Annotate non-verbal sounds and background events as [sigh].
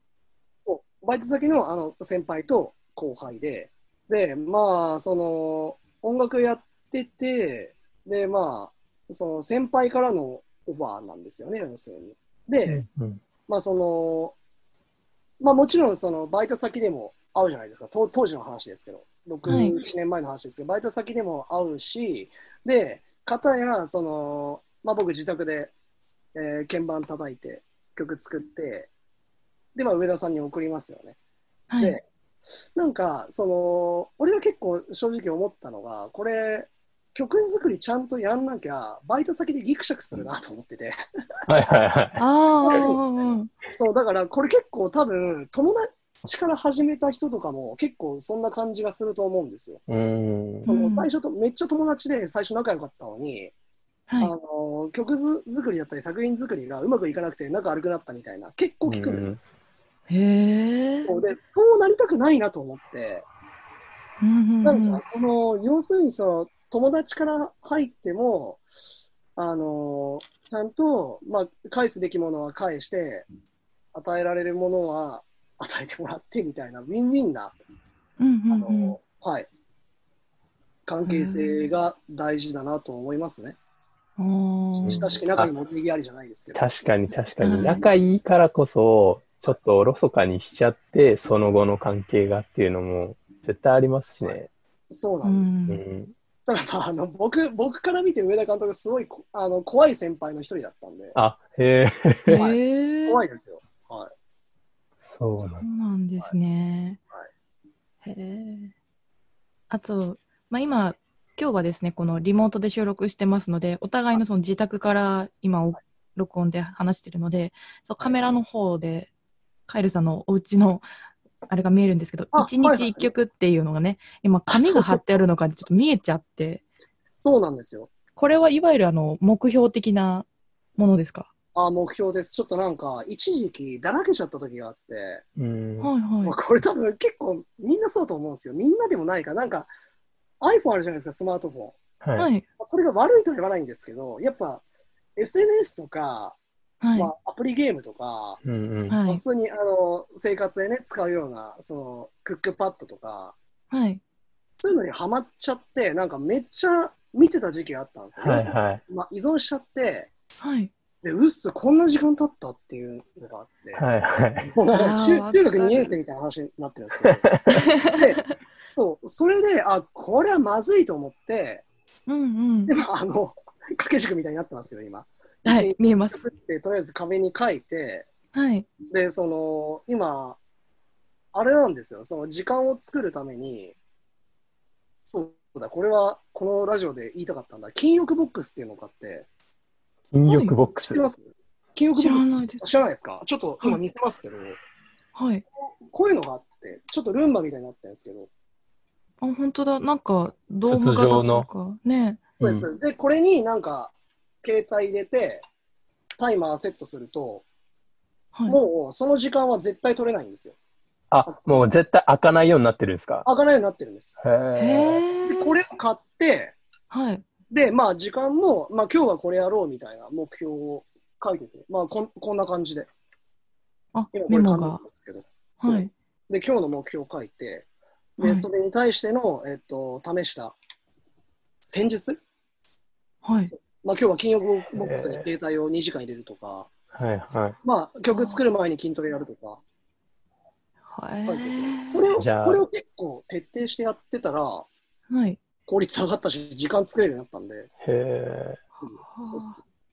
そうバイト先のあの先輩と後輩で、で、まあ、その、音楽やってて、で、まあ、その先輩からのオファーなんですよね、要するに。で、うんまあその、まあもちろんそのバイト先でも会うじゃないですか。と当時の話ですけど、6、はい7年前の話ですけど、バイト先でも会うし、で、片やその、まあ僕自宅で、えー鍵盤叩いて曲作って、で、まあ上田さんに送りますよね。はい。でなんか、その、俺が結構正直思ったのが、これ、曲作りちゃんとやんなきゃ、バイト先でギクシャクするなと思ってて。はいはいはい。ああ。そう、だからこれ結構多分、友達から始めた人とかも結構そんな感じがすると思うんですよ。うんそのうん最初と、めっちゃ友達で最初仲良かったのに、あはい。の曲作りだったり作品作りがうまくいかなくて仲悪くなったみたいな、結構聞くんですよ。へえ。そうで、そうなりたくないなと思って、うんうんなうんんかその、要するにその、友達から入っても、あのちゃんと、まあ、返すべきものは返して、与えられるものは与えてもらってみたいな、ウィンウィンな、うんうあんのうんはい、関係性が大事だなと思いますね。あー親しき仲にも礼儀ありじゃないですけど。確かに確かうに。ん仲いいからこそ、ちょっとおろそかにしちゃって、その後の関係がっていうのも絶対ありますしね。そうなうんです。うんん。ただまあ、あの僕僕から見て上田監督、すごいこあの怖い先輩の一人だったんで、あ、へえ、へえ怖いですよ。はいそうそなんうなんですね。へえ。あと、まあ、今、今日はですね、このリモートで収録してますので、お互いのその自宅から今お、録音で話してるので、そうカメラの方で、カエルさんのお家の、あれが見えるんですけど、あ一はいは日い一曲っていうのがね、今、紙が貼ってあるのがちょっと見えちゃって、そうなんですよ。これはいわゆるあの目標的なものですか。あ目標です。ちょっとなんか、一時期だらけちゃった時があって、うん。はいはいまあ、。これ多分結構みんなそうと思うんですよ。みんなでもないか、なんか iPhone あるじゃないですか、スマートフォン。は。はいいそれが悪いとは言わないんですけど、やっぱ SNS とか、はいまあ、アプリゲームとか、うんうん。は普い通にあの生活でね、使うような、そのクックパッドとか、はい。そういうのにハマっちゃって、なんかめっちゃ見てた時期があったんですよ。はいはい。まあ、依存しちゃって、はい。で、うっす、こんな時間経ったっていうのがあって、はいはい。もうなんか中あー中わか学る2年生みたいな話になってるんです [laughs] けど、でそう、それで、あ、これはまずいと思って、うんうんで。もあの、掛け軸みたいになってますけど、今。はい。見えます。で、とりあえず壁に書いて、はい。で、その、今、あれなんですよ、その時間を作るために、そうだ、これはこのラジオで言いたかったんだ、禁欲ボックスっていうのがあって、金欲ボック知スって。ます禁欲ボ知ッらクないです。ス知らないですかちょっと今見せますけど、はい。こういうのがあって、ちょっとルンバみたいになってるんですけど、あ、本当だ。なんか、ドーム型というか。ね。そうです、そうですで、これになんか、携帯入れて、タイマーセットすると、はい。もうその時間は絶対取れないんですよ。あ、もう絶対開かないようになってるんですか開かないようになってるんです。へへえ。で、え。これを買って、はい。で、まあ、時間も、まあ、今日はこれやろうみたいな目標を書いてて、まあ、こんこんな感じで、あ今、こメれモ紙ながん。ですけど、そうはい。で、今日の目標を書いて、で、はいそれに対しての、えっと、試した戦術、はい。まあ、今日は金欲ボックスに携帯を2時間入れるとか、はいはまあ、曲作る前に筋トレやるとか、はい。これをじゃあこれを結構徹底してやってたら、はい。効率上がったし、時間作れるようになったんで、い。へえ。そうっす